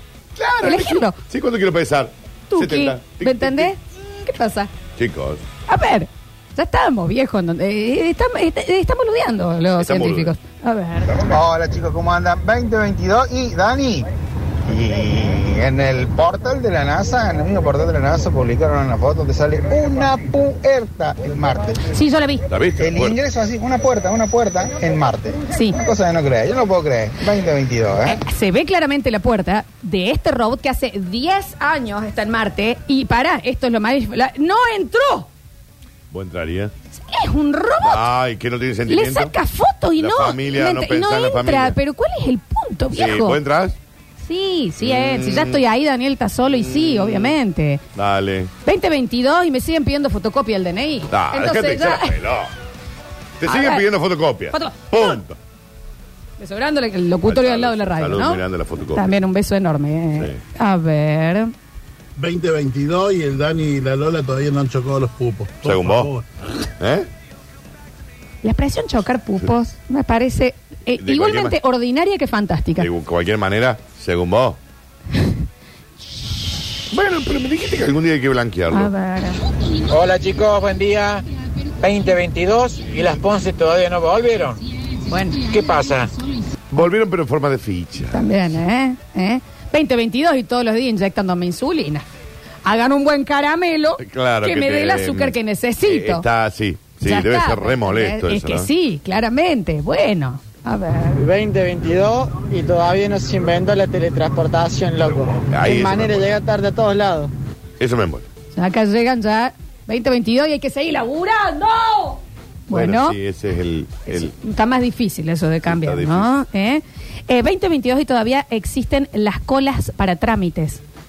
Claro. Elegirlo. ¿Sí cuánto quiero pesar? Tuki. 70. ¿Me entendés? Mm, ¿Qué pasa? Chicos, A ver, ya estamos, viejo. en donde- eh, estamos, est- eh, están boludeando los Están científicos. A ver. Hola chicos, ¿cómo andan? 2022 y Dani. Y en el portal de la NASA, en el mismo portal de la NASA, publicaron una foto donde sale una puerta en Marte. Sí, yo la vi. ¿La viste? El ingreso así, una puerta, una puerta en Marte. Sí. Una cosa de no creer, yo no puedo creer. 2022, ¿eh? Se ve claramente la puerta de este robot que hace 10 años está en Marte. Y para, esto es lo más. la- ¡No entró! vos entrarías. Es un robot. Ay, que no tiene Le sentimiento. saca fotos y La no. familia, le no entra- pensá en la entra. familia. Pero ¿cuál es el punto, Sí, Mm. viejo? ¿vos entras? Sí, sí, es. Si ya estoy ahí, Daniel está solo y sí, Mm. obviamente. Dale. 2022 y me siguen pidiendo fotocopia del DNI. Dale, déjate Entonces echar la ya. pelota. Te A siguen ver. pidiendo fotocopias. Foto- Punto. Sobrando el locutorio al lado de la radio, Salud, ¿no? Miranda, la fotocopia. También un beso enorme. eh. A ver. 2022 y el Dani y la Lola todavía no han chocado los pupos. Por Según vos. favor. ¿Eh? La expresión chocar pupos me parece eh, De igualmente cualquier ordinaria que fantástica. De cualquier manera, según vos. bueno, pero me dijiste que algún día hay que A blanquearlo. ver. Hola chicos, buen día. 2022 y las Ponce todavía no volvieron. Bueno. ¿Qué pasa? Volvieron, pero en forma de ficha. También, ¿eh? ¿Eh? 2022 y todos los días inyectándome insulina. Hagan un buen caramelo Eh, Claro. que, me te- dé el azúcar que Eh, necesito. Está así. Sí, Ya debe está, pues, ser re molesto Es eso, que ¿no? sí, claramente. Bueno, a ver. 2022 y todavía no se inventó la teletransportación, loco. Ahí De es manera una llega tarde a todos lados. Eso me envuelve. Acá llegan ya 2022 y hay que seguir laburando. Bueno, sí, ese es el. el- Pues está más difícil eso de cambiar, está ¿no? ¿Eh? Eh, 2022 y todavía existen las colas para trámites.